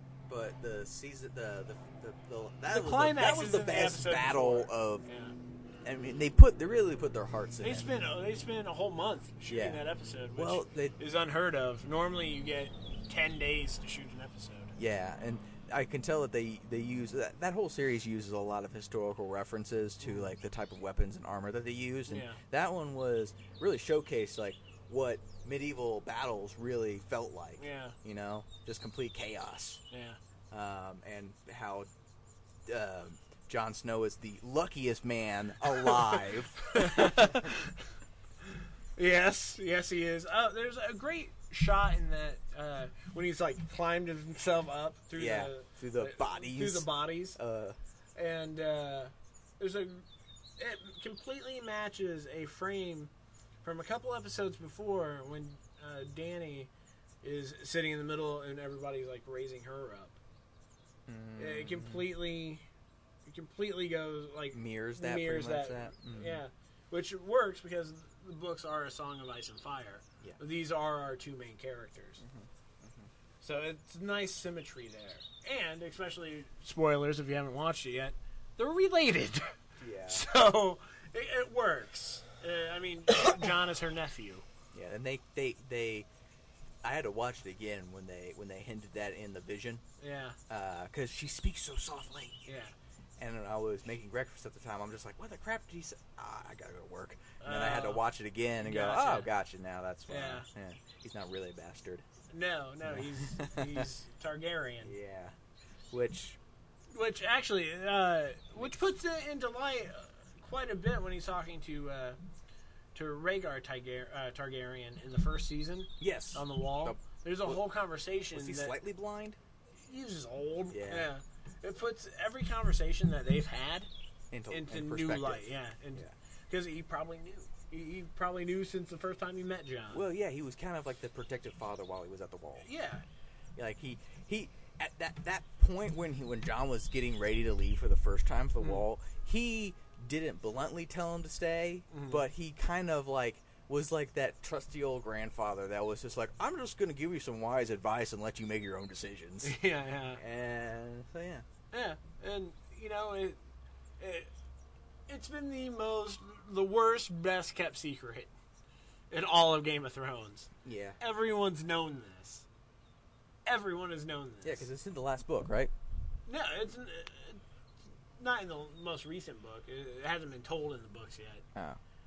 but the season, the the, the, the that The was climax the, that was is the in the best episode battle before. of. yeah. I mean, they put they really put their hearts in. They it. spent oh, they spent a whole month shooting Yeah. that episode, which Well, they is unheard of. Normally, you get ten days to shoot an episode. Yeah, and I can tell that they they use that, that whole series uses a lot of historical references to like the type of weapons and armor that they used, and Yeah. that one was really showcased like what medieval battles really felt like. Yeah. You know, just complete chaos, Yeah. um, and how uh, Jon Snow is the luckiest man alive. Yes, yes, he is. Uh, there's a great shot in that uh, when he's like climbed himself up through Yeah, the through the through bodies. the bodies, uh, and uh, there's a it completely matches a frame from a couple episodes before when uh, Danny is sitting in the middle and everybody's like raising her up. Mm-hmm. It completely, it completely goes like mirrors that mirrors pretty much that, that. Mm. yeah, which works because the books are a Song of Ice and Fire. Yeah. Mm-hmm. These are our two main characters. So it's nice symmetry there, and especially spoilers if you haven't watched it yet, they're related, yeah, so it, it works. Uh, I mean, John is her nephew. yeah. And they, they, they. I had to watch it again when they when they hinted that in the vision Yeah, because she speaks so softly. yeah. and I was making breakfast at the time. I'm just like, what the crap did he say? Ah, I gotta go to work. And then I had to Oh. watch it again and go, Gotcha. oh, gotcha. Now that's why. Yeah. Yeah. He's not really a bastard. No, no, he's he's Targaryen. Yeah. Which, which actually uh, which puts it into light uh, quite a bit when he's talking to uh, to Rhaegar Tigar- uh, Targaryen in the first season yes. on the wall. Yep. There's a whole conversation Was he that slightly blind? he's just old. Yeah. it puts every conversation that they've had Into, into in new perspective. light. Yeah, Yeah. because he probably knew. He, he probably knew since the first time he met John. Well, yeah, he was kind of like the protective father while he was at the wall. yeah, Like he he at that that point when he when John was getting ready to leave for the first time Mm-hmm. for the wall, he didn't bluntly tell him to stay, Mm-hmm. but he kind of like was like that trusty old grandfather that was just like, I'm just gonna give you some wise advice and let you make your own decisions. yeah, yeah. and so yeah. Yeah, and you know it, it it's been the most the worst best kept secret in all of Game of Thrones. Yeah. Everyone's known this. Everyone has known this. Yeah, because it's in the last book, right? no, it's, it's not in the most recent book. It, it hasn't been told in the books yet. Uh, Oh.